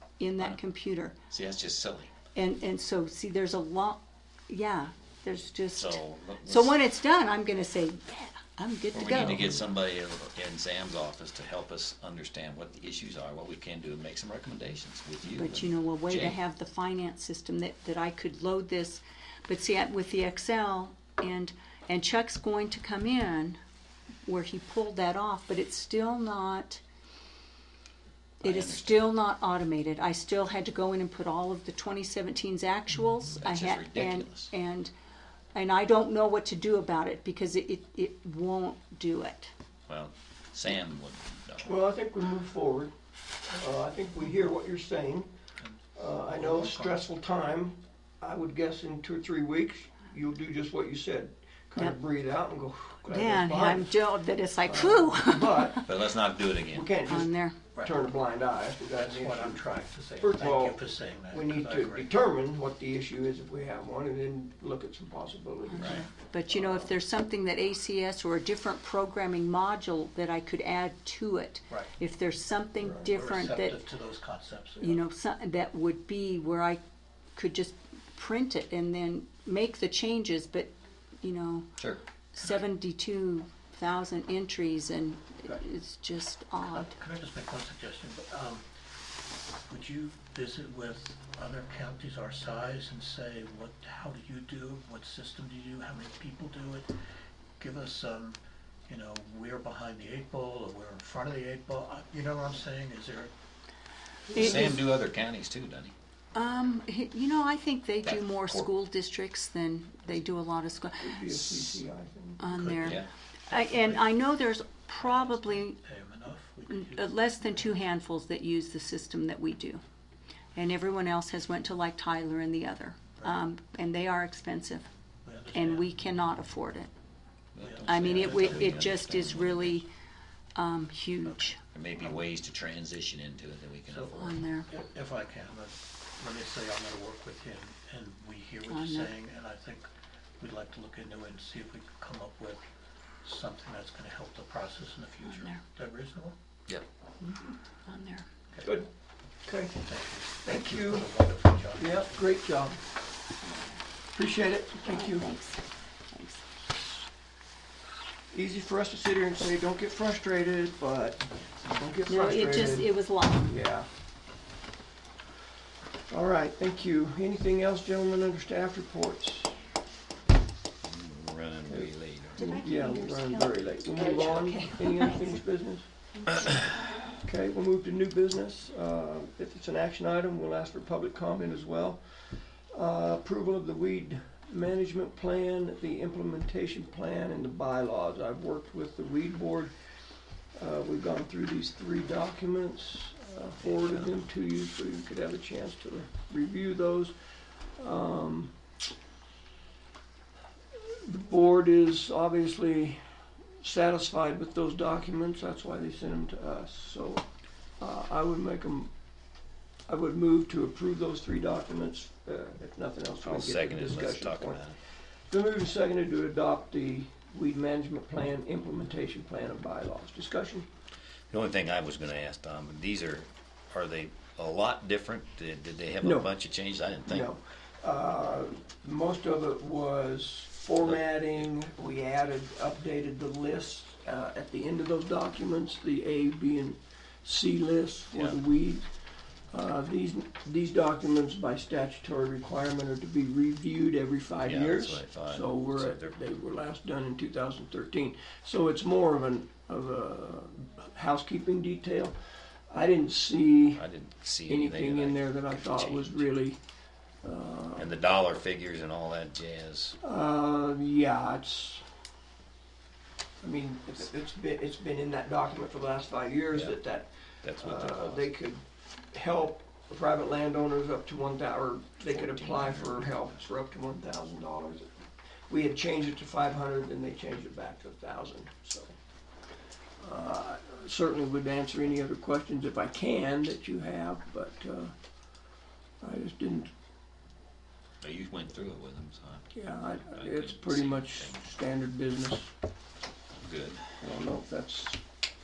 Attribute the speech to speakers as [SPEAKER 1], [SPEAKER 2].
[SPEAKER 1] in that computer.
[SPEAKER 2] See, that's just silly.
[SPEAKER 1] And, and so, see, there's a lot, yeah, there's just,
[SPEAKER 2] So, let-
[SPEAKER 1] so
[SPEAKER 2] let's-
[SPEAKER 1] when it's done, I'm gonna say, yeah, I'm good to
[SPEAKER 2] Well,
[SPEAKER 1] go.
[SPEAKER 2] we need to get somebody in Sam's office to help us understand what the issues are, what we can do, and make some recommendations with you.
[SPEAKER 1] But
[SPEAKER 2] and
[SPEAKER 1] you know, a way to
[SPEAKER 2] Jay.
[SPEAKER 1] have the finance system that, that I could load this, but see, I- with the Excel and, and Chuck's going to come in where he pulled that off, but it's still not,
[SPEAKER 2] I
[SPEAKER 1] it is
[SPEAKER 2] understand.
[SPEAKER 1] still not automated. I still had to go in and put all of the 2017's actuals. I
[SPEAKER 2] That's just
[SPEAKER 1] had- and-
[SPEAKER 2] ridiculous.
[SPEAKER 1] And, and I don't know what to do about it because it, it, it won't do it.
[SPEAKER 2] Well, Sam would know.
[SPEAKER 3] Well, I think we move forward. Uh, I think we hear what you're saying. Uh, I know stressful time. I would guess in two or three weeks, you'll do just what you said. Kind
[SPEAKER 1] Yep.
[SPEAKER 3] of breathe out and go, glad that's
[SPEAKER 1] Dan, I'm
[SPEAKER 3] behind.
[SPEAKER 1] Joe, that it's like, whew,
[SPEAKER 3] But
[SPEAKER 2] But let's not do it again.
[SPEAKER 3] we can't
[SPEAKER 1] on
[SPEAKER 3] just
[SPEAKER 1] there.
[SPEAKER 3] turn a blind eye. I think
[SPEAKER 4] That's what I'm
[SPEAKER 3] trying.
[SPEAKER 4] trying to say.
[SPEAKER 3] First of all,
[SPEAKER 4] Thank you for saying that.
[SPEAKER 3] We need
[SPEAKER 4] 'cause I
[SPEAKER 3] to
[SPEAKER 4] agree.
[SPEAKER 3] determine what the issue is if we have one and then look at some possibilities.
[SPEAKER 2] Right.
[SPEAKER 1] But you know, if there's something that ACS or a different programming module that I could add to it.
[SPEAKER 4] Right.
[SPEAKER 1] If there's something
[SPEAKER 3] Right.
[SPEAKER 4] We're
[SPEAKER 1] different that,
[SPEAKER 4] receptive to those concepts.
[SPEAKER 1] you know, some, that would be where I could just print it and then make the changes, but, you know,
[SPEAKER 2] Sure.
[SPEAKER 1] seventy-two thousand entries and
[SPEAKER 3] Right.
[SPEAKER 1] it's just
[SPEAKER 4] Uh,
[SPEAKER 1] odd.
[SPEAKER 4] Can I just make one suggestion? But, um, Would you visit with other counties our size and say, what, how do you do? it? What system do you do? How many people do it? Give us some, you know, we're behind the eight ball or we're in front of the eight ball. Uh, You know what I'm saying? Is there,
[SPEAKER 1] It
[SPEAKER 2] Sam
[SPEAKER 1] is-
[SPEAKER 2] do other counties too, doesn't he?
[SPEAKER 1] Um, he- you know, I think they do
[SPEAKER 2] That
[SPEAKER 1] more
[SPEAKER 2] cor-
[SPEAKER 1] school districts than they do a lot of school
[SPEAKER 3] It'd be a CCI thing.
[SPEAKER 1] on
[SPEAKER 4] Could-
[SPEAKER 1] there.
[SPEAKER 2] Yeah.
[SPEAKER 1] I, and I know there's probably
[SPEAKER 4] pay 'em enough? We could
[SPEAKER 1] n-
[SPEAKER 4] use-
[SPEAKER 1] uh, less than two handfuls that use the system that we do. And everyone else has went to like Tyler and the other. Um, and they are expensive
[SPEAKER 4] we
[SPEAKER 1] and
[SPEAKER 4] understand.
[SPEAKER 1] we cannot afford it.
[SPEAKER 2] Well, don't
[SPEAKER 1] I
[SPEAKER 2] say
[SPEAKER 1] mean,
[SPEAKER 2] that
[SPEAKER 1] it,
[SPEAKER 2] until
[SPEAKER 1] it,
[SPEAKER 2] we
[SPEAKER 1] it just is
[SPEAKER 2] understand what it
[SPEAKER 1] really, um, huge
[SPEAKER 2] There may be ways to transition into it that we can
[SPEAKER 4] So-
[SPEAKER 2] afford.
[SPEAKER 1] on there.
[SPEAKER 4] If- If I can, let- let me say I'm gonna work with him, and we hear
[SPEAKER 1] I
[SPEAKER 4] what
[SPEAKER 1] know.
[SPEAKER 4] you're saying, and I think we'd like to look into it and see if we can come up with something that's gonna help the process in the future.
[SPEAKER 1] there.
[SPEAKER 4] Is that reasonable?
[SPEAKER 2] Yep.
[SPEAKER 1] On there.
[SPEAKER 3] Good. Okay. Thank you.
[SPEAKER 4] What a wonderful job.
[SPEAKER 3] Yep, great job. Appreciate it. Thank you.
[SPEAKER 1] Thanks. Thanks.
[SPEAKER 3] easy for us to sit here and say, don't get frustrated, but don't get
[SPEAKER 1] No, it just,
[SPEAKER 3] frustrated.
[SPEAKER 1] it was long.
[SPEAKER 3] Yeah. All right, thank you. Anything else, gentlemen, under staff reports?
[SPEAKER 2] We're Running way late.
[SPEAKER 3] Yeah, we're running very late. We'll move on. Any unfinished business? Okay, we'll move to new business. Uh, If it's an action item, we'll ask for public comment as well. Uh, Approval of the weed management plan, the implementation plan, and the bylaws. I've worked with the weed board. Uh, We've gone through these three documents, uh, forwarded them to you so you could have a chance to review those. Um, The board is obviously satisfied with those documents, that's why they sent them to us. So uh, I would make them, I would move to approve those three documents, uh, if nothing else. we
[SPEAKER 2] I'll
[SPEAKER 3] get to
[SPEAKER 2] second
[SPEAKER 3] the
[SPEAKER 2] it. Let's
[SPEAKER 3] discussion
[SPEAKER 2] talk
[SPEAKER 3] point.
[SPEAKER 2] about it.
[SPEAKER 3] Been moved and seconded to adopt the weed management plan, implementation plan and bylaws. Discussion?
[SPEAKER 2] The only thing I was gonna ask, Tom, these are, are they a lot different? Did, did they have
[SPEAKER 3] No.
[SPEAKER 2] a bunch of changes? I didn't think.
[SPEAKER 3] No. Uh, Most of it was formatting. We added, updated the list uh, at the end of those documents, the A, B, and C lists for the
[SPEAKER 2] Yeah.
[SPEAKER 3] weed. Uh, These, these documents by statutory requirement are to be reviewed every five
[SPEAKER 2] Yeah, that's
[SPEAKER 3] years.
[SPEAKER 2] what I thought.
[SPEAKER 3] So we're,
[SPEAKER 2] So they're-
[SPEAKER 3] at- they were last done in 2013. So it's more of an, of a housekeeping detail. I didn't see
[SPEAKER 2] I didn't see anything.
[SPEAKER 3] anything
[SPEAKER 2] that
[SPEAKER 3] in
[SPEAKER 2] I-
[SPEAKER 3] there that I thought was
[SPEAKER 2] change.
[SPEAKER 3] really
[SPEAKER 2] And the dollar figures and all that jazz.
[SPEAKER 3] Uh, yeah, it's, I mean, it's, it's been, it's been in that document for the last five years
[SPEAKER 2] Yeah.
[SPEAKER 3] that that,
[SPEAKER 2] That's what they're
[SPEAKER 3] uh,
[SPEAKER 2] called.
[SPEAKER 3] they could help private landowners up to one thou, or they could apply for help for up to one thousand dollars. We had changed it to five hundred, then they changed it back to a thousand, so. Uh, certainly would answer any other questions if I can that you have, but, uh, I just didn't
[SPEAKER 2] Oh, You went through it with them, so
[SPEAKER 3] Yeah, I- it's pretty much standard business.
[SPEAKER 2] good.
[SPEAKER 3] I don't know if that's